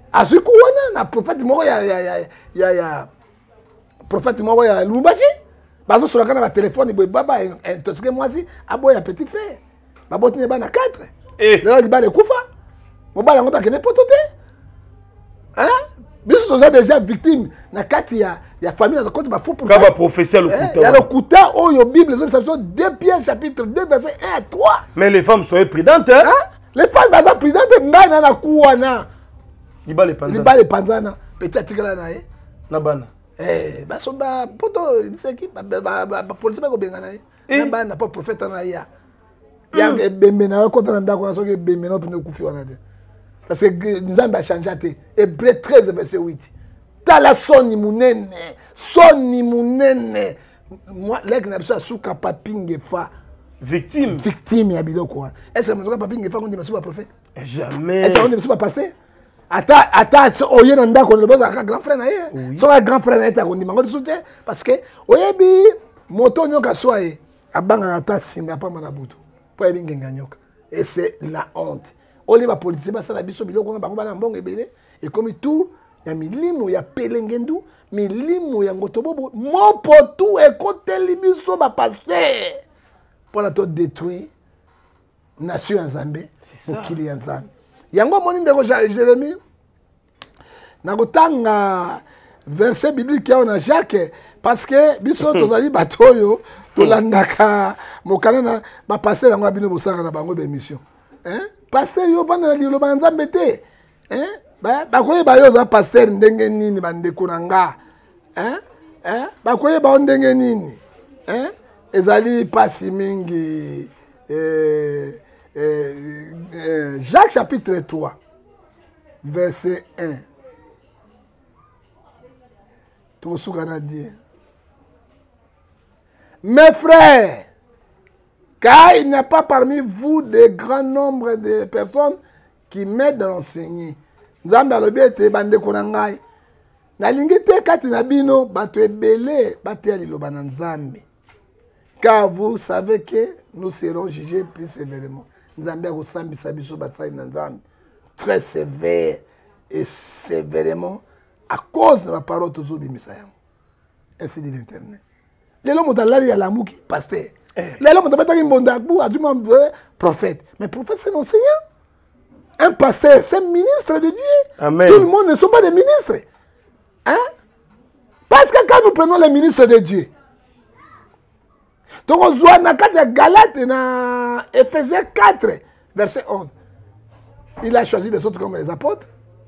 azwi ku wana na prophète moko ya, ya, ya, ya, ya prophète moko ya lubumbashi bazosolaka na batelefone boye baba intoxique mwasi aboya petit frère baboti ne bana 4 eh. lelo libala ekufa mobala yango bakende poto te hein biso toza déjà victime na kati ya ya famille naza koti bafaux prophète kaba prophétie lokuta eh, ya lokuta oyo bible ezobisa biso 2 pierre chapitre 2 verset 1 à 3 mais les femmes soyez prudentes hein? Hein? les femmes baza prudentes ngai na na kuwana libala epanzana libala epanzana peti atikala na ye na bana eh baso ba poto liseki ba ba ba, ba, ba police ba ko bengana ye eh. na bana po prophète na ya yaka hmm. ebembe na yo kota na ndako na soki ebembe na yo mpenza okufi wana te parce que nzambe achangea te hebreu 13 verset 8 tala soni monene soni monene leki na biso asuka papingefa victime victime ya biloko wana est ce que mazoka papingefa kondima biso baprofete jamais est ce que kondima biso bapaster ata ata oye na ndako lobi ozalaka grand frère na ye soki grand frère na ye te akondima ngo lisusu te parce que oyebi moto onyoka swa ye abangaka ata asinga pamba na butu mpo ayebi ngenga nyoka et c'est la honte olie bapolitisien basala biso biloko wana bango bana mbongo ebele ekomi tour ya milimo ya pelengendu milimo ya ngotobobo mopotu ekoteli biso bapaster mpo na todétruire nation ya nzambe mokili ya nzambe yango omoni ndeko jérémie nakotanga verset biblique yao na jacques parce que biso tozali bato oyo tolandaka mokanda na bapaster yango ya bino bosalaka na bango baémission paster yo vanda na liloba ya nzambe te bakoyeba yo oza paster ndenge nini bandeko na nga bakoyeba yo ndenge nini ezali mpasi mingi eh, eh, eh, jacques chapitre 3 verse 1 tokosuka na die mes frères car il n'y a pas parmi vous de grand nombre de personnes qui m'aident à enseigner nzambe alobi ete bandeko na ngai nalingi te kati na bino bato ebele bateya liloba na nzambe car vous savez que nous serons jugés plus sévèrement nzambe akosambisa biso basali na nzambe très sévère et sévèrement à cause de baparole tozobimisa yango ainsi dit l'internet lelo moto alali alamuki paster eh. lelo moto abataki mbonda abu azwi mwa eh, prophète mais prophète c'est l'enseignant un pasteur c'est ministre de dieu Amen. tout le monde ne sont pas des ministres hein parce que quand nous prenons les ministres de dieu tokozwa na kati ya galate na ephésiens 4 verset 11 il a choisi les autres comme les apôtres